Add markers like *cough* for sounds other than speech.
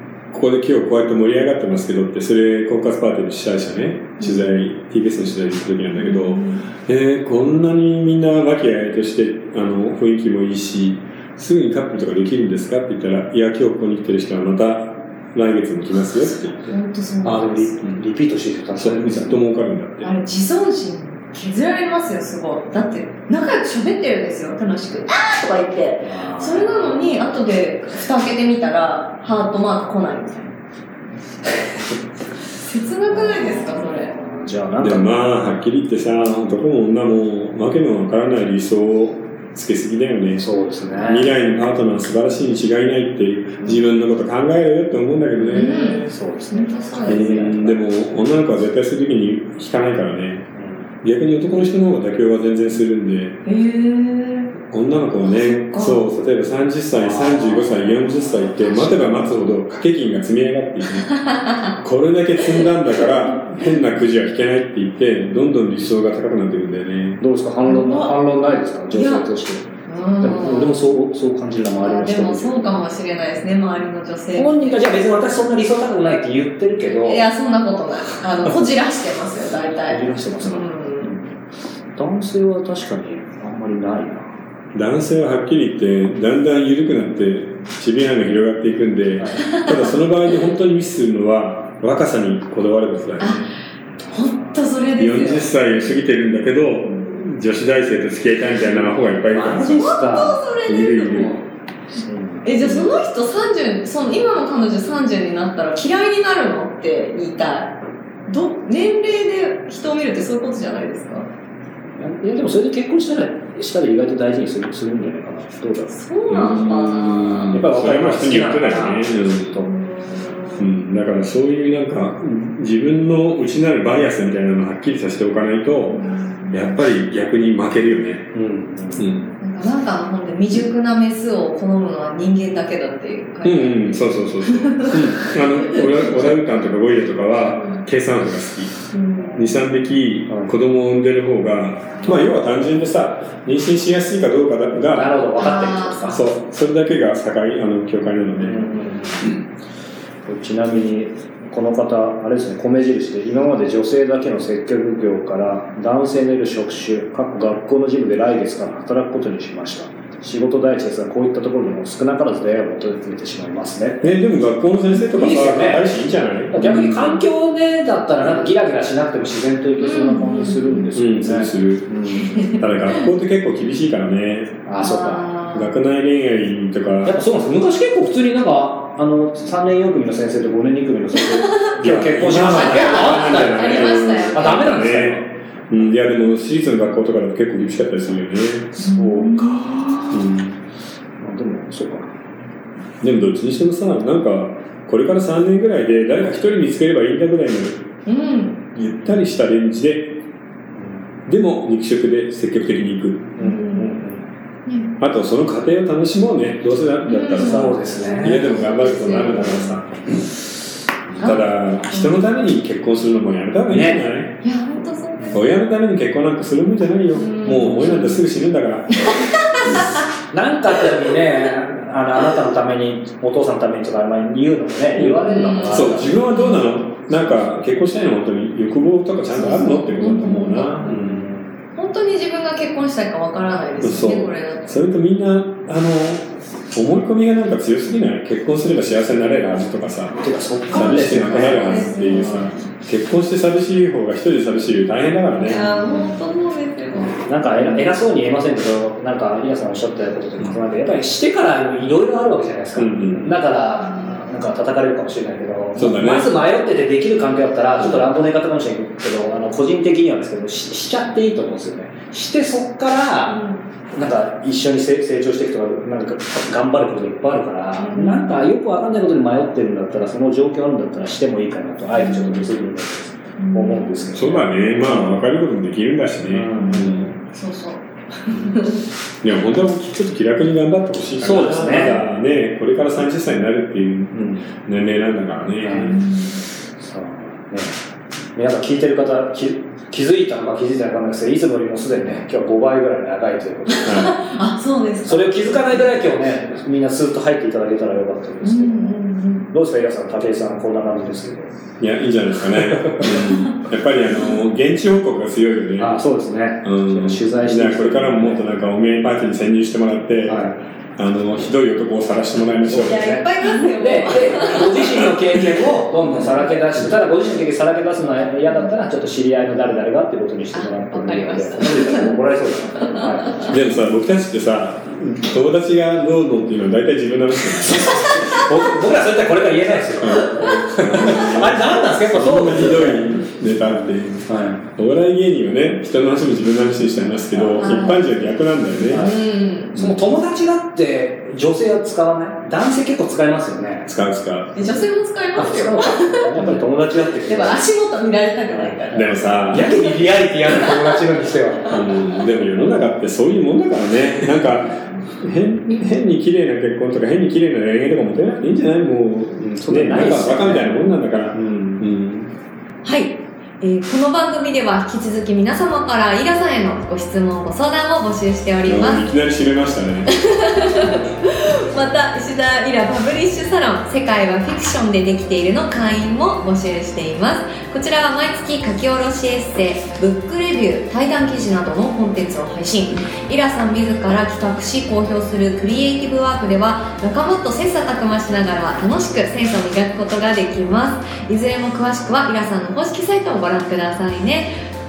ここで今日こうやって盛り上がってますけどってそれ婚活パーティーの主催者ね取材 TBS の取材した時なんだけど、えー、こんなにみんな和気あいあいとしてあの雰囲気もいいしすぐにカップルとかできるんですかって言ったら「いや今日ここに来てる人はまた来月も来ますよ」って言って本当そあうなでんもですリリピートしてる人たそれずっと儲かるんだってあれ自尊心削られますよすごいだって仲良く喋ってるんですよ楽しく「あー!」とか言ってそれなのに後で蓋開けてみたらハートマーク来ないみ *laughs* たいな切なくないですかそれじゃあなんでかもまあはっきり言ってさ男も女もわけのわからない理想をつけすぎだよねそうですね未来のパートナーは素晴らしいに違いないっていう自分のこと考えろよって思うんだけどね、うんそうです本ね当そうえですよーでも女の子は絶対する時に引かないからね逆に男の人の方が妥協は全然するんでへえ女の子はねそっかそう例えば30歳35歳40歳って待てば待つほど掛け金が積み上がっていく *laughs* これだけ積んだんだから変なくじは引けないって言ってどんどん理想が高くなっていくんだよねどうですか反論うわ反論ないですか女性としてうんでもでもそうそう感じるな周りのあ人でもそうかももしれないですね周りの女性本人がじゃあ別に私そんな理想高くないって言ってるけどいやそんなことないあのこじらしてますよ大やり体ましてまうすねん男性は確かにあんまりないな男性ははっきり言ってだんだん緩くなってちび範が広がっていくんでただその場合に本当にミスするのは若さにこだわることだよね本当それです40よ歳を過ぎてるんだけど女子大生と付き合いたいみたいな方がいっぱいいるからマジっすかそれいでするいるえじゃあその人30その今の彼女30になったら嫌いになるのって言いたいど年齢で人を見るってそういうことじゃないですかいやでもそれで結婚したらしたら意外と大事にするするんじゃないかなどうだろうそうなんだなやっぱ若い子は好きなんだなそれは人によってだようねうん、だからそういうなんか自分の内なるバイアスみたいなのをはっきりさせておかないとやっぱり逆に負けるよね、うんうん、なんかの本で未熟なメスを好むのは人間だけだっていうう書いてんうんそうそうそうそう、うん、あのオラオランウータンとかゴリラとかあはる計算法が好うんき23匹子供を産んでる方がまあ要は単純でさ妊娠しやすいかどうかだながるほど分かってるってことあーかそうそれだけが境あの境界なのうで、んちなみに、この方、あれですね、米印で、今まで女性だけの接客業から男性のいる職種、各学校のジムで来月から働くことにしました。仕事第一ですが、こういったところにも少なからず出会いを求めてしまいますね。ね、でも学校の先生とかいいですよさ、ね大使いいんじゃないうん、逆に環境でだったら、なんかギラギラしなくても自然といけそうな感じするんですすよね。るする。うんただ学校って結構厳しいからね。 *laughs* ああ、そうか。あー学内恋愛とやっか、ぱそうなんです昔結構普通になんか、あの、3年4組の先生と5年2組の先生、今日結婚しましたね。結構あったよね。ありましたよ *laughs* あ、ダメなんですか、ね。うん、いやでも私立の学校とかだと結構厳しかったりするよね。そうか。うん。まあ、でも、そうか。でもどっちにしてもさ、なんか、これから3年ぐらいで誰か一人見つければいいんだぐらいのうん。ゆったりしたレンジで、でも肉食で積極的に行く。うんうんうんあとその過程を楽しもうね。どうせだだったらうん。さ、そうです家ね。でも頑張ることになるんだからさ。ただ、人のために結婚するのもやめた方がいいんじゃない、いや、本当そうです。親のために結婚なんかするもんじゃないよ。うんもう親なんてすぐ死ぬんだから。なんかあった時にね、あの、あなたのために、お父さんのためにとか、あんまり言うのもね、言われるのもなそう、自分はどうなのなんか、結婚したいの本当に欲望とかちゃんとあるのってことだと思うな。うん本当に自分が結婚したいかわからないですそね、うこれだと。それとみんな、あの、思い込みがなんか強すぎない結婚すれば幸せになれるはずとかさ、てか、そっから寂でしすよくなくなるね。はずっていうさ、結婚して寂しい方が一人で寂しいより大変だからいね。や、本当そうですよ。なんか偉偉そうに言えませんけど、なんか、皆さんおっしゃったことと重なって、やっぱりしてからいろいろあるわけじゃないですか。うんうん。だから、なんか叩かれるかもしれないけど、そうだねまず迷っててできる環境だったら、ちょっと乱暴な言い方かもしれないけど、あの個人的にはですけどし、しちゃっていいと思うんですよね。してそっから、なんか一緒に成成長していくとか、なんか頑張ることいっぱいあるから、うんなんかよくわかんないことに迷ってるんだったら、その状況あるんだったらしてもいいかなと、あえてちょっと結びにうん思うんですけそど、うだね。まあ、別れることもできるんだしうね。んうんそうそう。いや、本当はちょっと気楽に頑張ってほしいからそうですねまだね、これから30歳になるっていううん年齢なんだからね。うんさあね、皆さん聞いてる方、き気づいたのか気づいたのかわかんないですけど、いつもよりもすでにね、今日5倍ぐらい長いということではいあ、そうですか。それを気づかないぐらい今日ね、みんなスーッと入っていただけたらよかったんうでんすうけど、んどうですか、皆さん、武井さん、こんな感じですけど、いや、いいんじゃないですかね。やっぱりあの、現地報告が強いよあね。あそうですね、うん、取材してだからこれからももっとなんかお見合いパーティーに潜入してもらって、はあの、ひどい男を探してもらいましょううん。い。や、いっぱいいますよ。い、でで、ご自身の経験をどんどんさらけ出して、ただご自身の経験さらけ出すのは嫌だったら、ちょっと知り合いの誰々がっていうことにしてもらってもいいのあわかりまで、した怒られそうですね。はいでもさ、僕たちってさ、友達がどうのっていうのは大体自分の話 *laughs* 僕僕らそういったらこれから言えないですよ。だよね。あれ何なんですかやっぱそそんうなでひすどよねいネタって。はお笑い芸人はね、人の話も自分の話にして話すけど、一は般い人は逆なんだよね。はうんい、。その友達だって女性は使わない男性結構使いますよね使う使う。女性も使いますよ。やっぱり友達だってでも足元見られたくない *laughs* から。でもさ、やけにリアリティある友達のにしてはうん、でも世の中ってそういうもんだからね、なんか変変に綺麗な結婚とか変に綺麗な恋愛とか持てなくていいんじゃないもう、うんそんなね、のなないんっかすよねバカみたいなもんなんだから。んうん、はい。えーこの番組では引き続き皆様からイラさんへのご質問、ご相談を募集しております。いきなり締めましたね。また石田イラパブリッシュサロン「世界はフィクションでできている」の会員も募集していますこちらは毎月書き下ろしエッセイブックレビュー対談記事などのコンテンツを配信イラさん自ら企画し公表するクリエイティブワークでは仲間と切磋琢磨しながら楽しくセンスを磨くことができますいずれも詳しくはイラさんの公式サイトをご覧くださいね